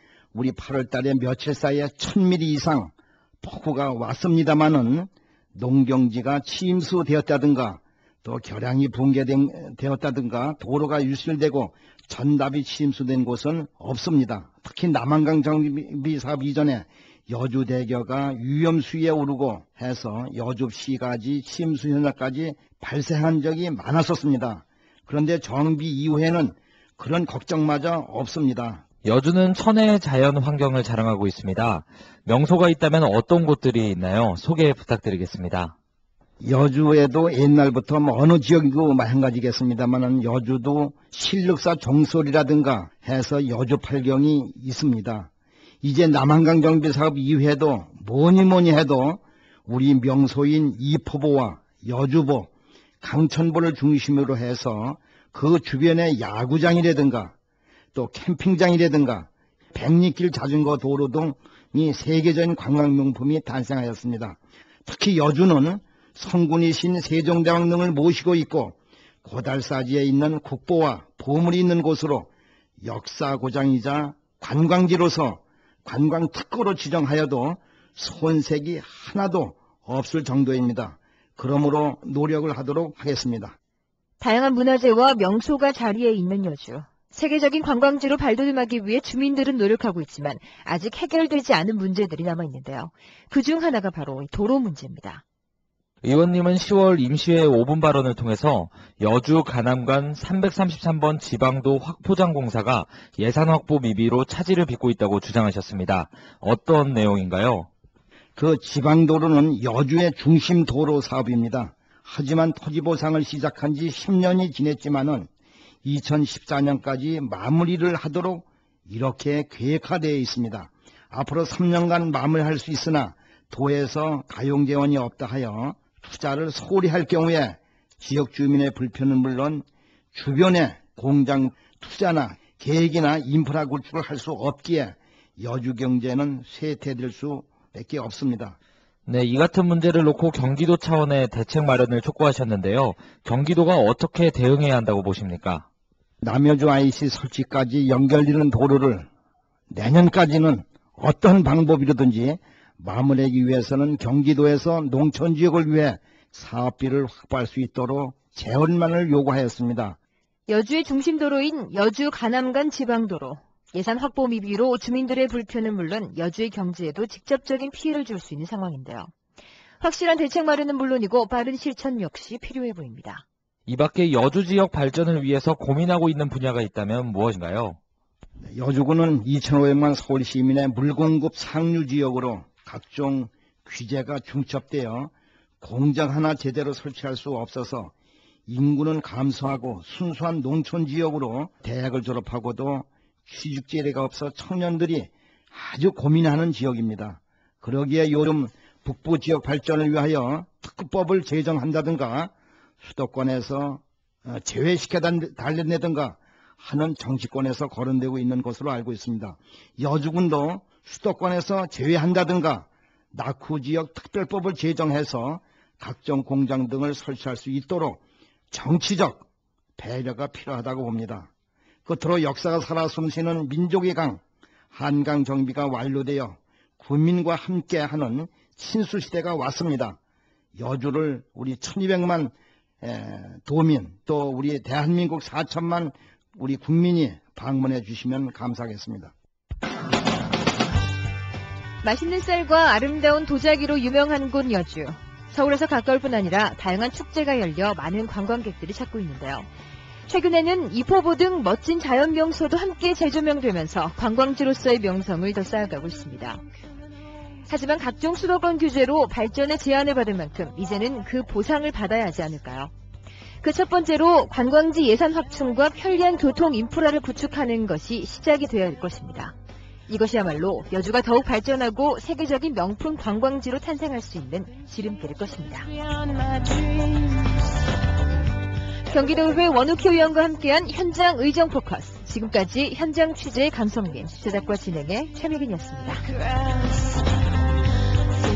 우리 8월 달에 며칠 사이에 1000mm 이상 폭우가 왔습니다마는 농경지가 침수되었다든가 또 결양이 붕괴되었다든가 도로가 유실되고 전답이 침수된 곳은 없습니다. 특히 남한강 정비 사업 이전에 여주대교가 위험수위에 오르고 해서 여주시가지 침수 현상까지 발생한 적이 많았었습니다. 그런데 정비 이후에는 그런 걱정마저 없습니다. 여주는 천혜의 자연 환경을 자랑하고 있습니다. 명소가 있다면 어떤 곳들이 있나요? 소개 부탁드리겠습니다. 여주에도 옛날부터 뭐 어느 지역이고 마찬가지겠습니다만 여주도 실륵사 종소리라든가 해서 여주 팔경이 있습니다. 이제 남한강 정비 사업 이후에도 뭐니 뭐니 해도 우리 명소인 이포보와 여주보, 강천보를 중심으로 해서 그 주변의 야구장이라든가 또 캠핑장이라든가 백리길 자전거 도로 등이 세계적인 관광명품이 탄생하였습니다. 특히 여주는 성군이신 세종대왕 등을 모시고 있고 고달사지에 있는 국보와 보물이 있는 곳으로 역사 고장이자 관광지로서 관광 특구로 지정하여도 손색이 하나도 없을 정도입니다. 그러므로 노력을 하도록 하겠습니다. 다양한 문화재와 명소가 자리에 있는 여주. 세계적인 관광지로 발돋움하기 위해 주민들은 노력하고 있지만 아직 해결되지 않은 문제들이 남아 있는데요. 그 중 하나가 바로 이 도로 문제입니다. 의원님은 10월 임시회 5분 발언을 통해서 여주 가남간 333번 지방도 확포장 공사가 예산 확보 미비로 차질을 빚고 있다고 주장하셨습니다. 어떤 내용인가요? 그 지방도로는 여주의 중심 도로 사업입니다. 하지만 토지 보상을 시작한 지 10년이 지냈지만은 2014년까지 마무리를 하도록 이렇게 계획화되어 있습니다. 앞으로 3년간 마무리할 수 있으나 도에서 가용 재원이 없다 하여 투자를 소홀히 할 경우에 지역 주민의 불편은 물론 주변의 공장 투자나 계획이나 인프라 구축을 할 수 없기에 여주 경제는 쇠퇴될 수밖에 없습니다. 네, 이 같은 문제를 놓고 경기도 차원의 대책 마련을 촉구하셨는데요. 경기도가 어떻게 대응해야 한다고 보십니까? 남여주 IC 설치까지 연결되는 도로를 내년까지는 어떤 방법이라든지 마무리하기 위해서는 경기도에서 농촌 지역을 위해 사업비를 확보할 수 있도록 재원만을 요구하였습니다. 여주의 중심도로인 여주 가남간 지방도로. 예산 확보 미비로 주민들의 불편은 물론 여주의 경제에도 직접적인 피해를 줄 수 있는 상황인데요. 확실한 대책 마련은 물론이고 빠른 실천 역시 필요해 보입니다. 이 밖에 여주 지역 발전을 위해서 고민하고 있는 분야가 있다면 무엇인가요? 여주구는 2,500만 서울 시민의 물 공급 상류 지역으로 각종 규제가 중첩되어 공장 하나 제대로 설치할 수 없어서 인구는 감소하고 순수한 농촌 지역으로 대학을 졸업하고도 취직지대가 없어 청년들이 아주 고민하는 지역입니다. 그러기에 요즘 북부 지역 발전을 위하여 특구법을 제정한다든가 수도권에서 어, 제외시켜 달래내든가 하는 정치권에서 거론되고 있는 것으로 알고 있습니다. 여주군도 수도권에서 제외한다든가 낙후 지역 특별법을 제정해서 각종 공장 등을 설치할 수 있도록 정치적 배려가 필요하다고 봅니다. 끝으로 역사가 살아 숨쉬는 민족의 강, 한강 정비가 완료되어 국민과 함께하는 친수 시대가 왔습니다. 여주를 우리 1200만 도민 또 우리 대한민국 4천만 우리 국민이 방문해 주시면 감사하겠습니다. 맛있는 쌀과 아름다운 도자기로 유명한 곳 여주. 서울에서 가까울 뿐 아니라 다양한 축제가 열려 많은 관광객들이 찾고 있는데요. 최근에는 이포보 등 멋진 자연 명소도 함께 재조명되면서 관광지로서의 명성을 더 쌓아가고 있습니다. 하지만 각종 수도권 규제로 발전에 제한을 받은 만큼 이제는 그 보상을 받아야 하지 않을까요? 그 첫 번째로 관광지 예산 확충과 편리한 교통 인프라를 구축하는 것이 시작이 되어야 할 것입니다. 이것이야말로 여주가 더욱 발전하고 세계적인 명품 관광지로 탄생할 수 있는 지름길일 것입니다. 경기도의회 원우키 의원과 함께한 현장 의정 포커스. 지금까지 현장 취재 강성민, 제작과 진행의 최미근이었습니다.